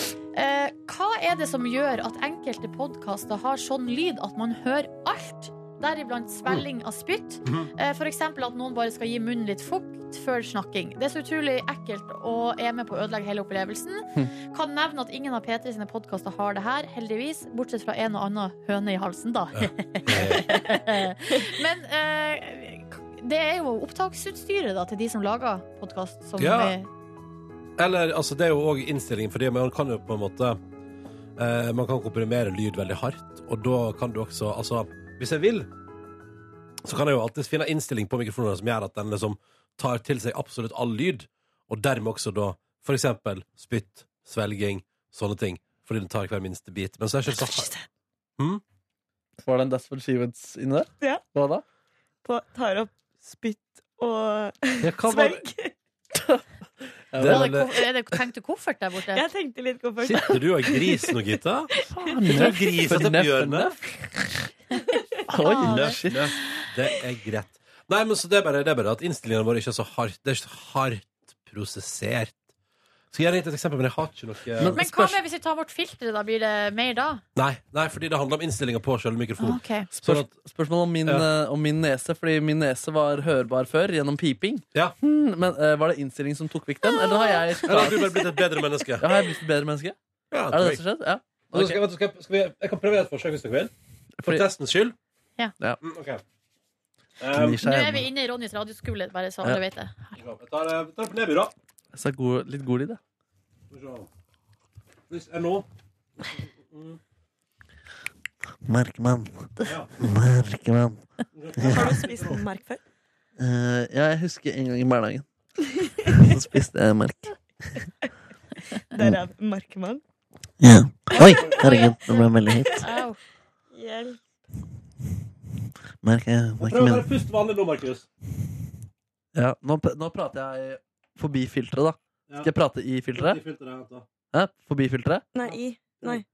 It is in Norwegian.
Eh, hva er det som gjør at enkelte podkaster har sånn lyd at man hører alt? Deriblant svelling av spytt. Mhm. Eh, for eksempel at noen bare skal gi munnen litt fukt før snakking. Det er så utrolig ekkelt og er med på å ødelegge hele opplevelsen. Hm. Kan nevne at ingen av P3 sine podkaster har det her, heldigvis. Bortsett fra en og annen høne i halsen, da. Men eh, det er jo opptaksutstyret da, til de som lager podkast. Som Ja. er- Eller, altså, det er jo òg innstillingen for det, men man kan jo på en måte eh, Man kan komprimere lyd veldig hardt, og da kan du også Altså, hvis jeg vil, så kan jeg jo alltids finne innstilling på mikrofonen som gjør at den liksom tar til seg absolutt all lyd, og dermed også da for eksempel spytt, svelging, sånne ting, fordi den tar hver minste bit. Men så er det ikke så Hm? Var det en Desperate She-Woods inni der? Ja. Hva da? På, tar opp spytt og hva var svelg. Det er, vel- det, er det tenkte koffert der borte? Jeg tenkte litt koffert. Sitter du og er gris nå, Gitta? Faen, Sitter du og griser til Nøff, bjørnene? Oi, nøff, Nøff, nøff. Det er greit. Nei, men så det er bare, det er bare at innstillingene våre ikke er så hardt Det er ikke så hardt prosessert. Skal jeg gi deg et eksempel, men jeg har ikke noe Men hva med hvis vi tar bort filteret, da? Blir det mer da? Nei, nei, fordi det handler om innstillinga på selve Ah, mikrofonen. Ok. Sånn at Spørsmål om min, eh, om min nese, fordi min nese var hørbar før gjennom piping. Hmm, men eh, Var det innstillingen som tok vekk den, eller har jeg Eller har du bare blitt et bedre menneske? Ja, har jeg blitt et bedre menneske? Ja, tror er det det jeg. som skjedde? Ja. Og så skal, vet du, skal, skal vi, jeg kan prøve et forsøk hvis dere vil. For Fordi- testens skyld. Ja. Mm, ok. Gnir Um, seg Nå er vi inne i Ronnys radioskole, bare så alle Ja. vet det. Jeg tar, eh, tar på nedbyrå. Jeg sa god, litt god lyd, jeg. Skal vi se. Hvis jeg nå Merkemann. Ja. Merkemann. Har du spist noen merk før? Eh, ja, jeg husker en gang i barnehagen. Så spiste jeg merk. Der er Markmann. Ja. Oi, herregud, nå ble jeg veldig hit. Au. Hjelp. Merk er Prøv å bare puste vanlig nå, Markus. Ja, nå, p- nå prater jeg forbi filteret, da. Ja. Skal jeg prate i filteret? Prøv å filtre, vent da. Hæ? Forbi filteret? Nei, i. Nei.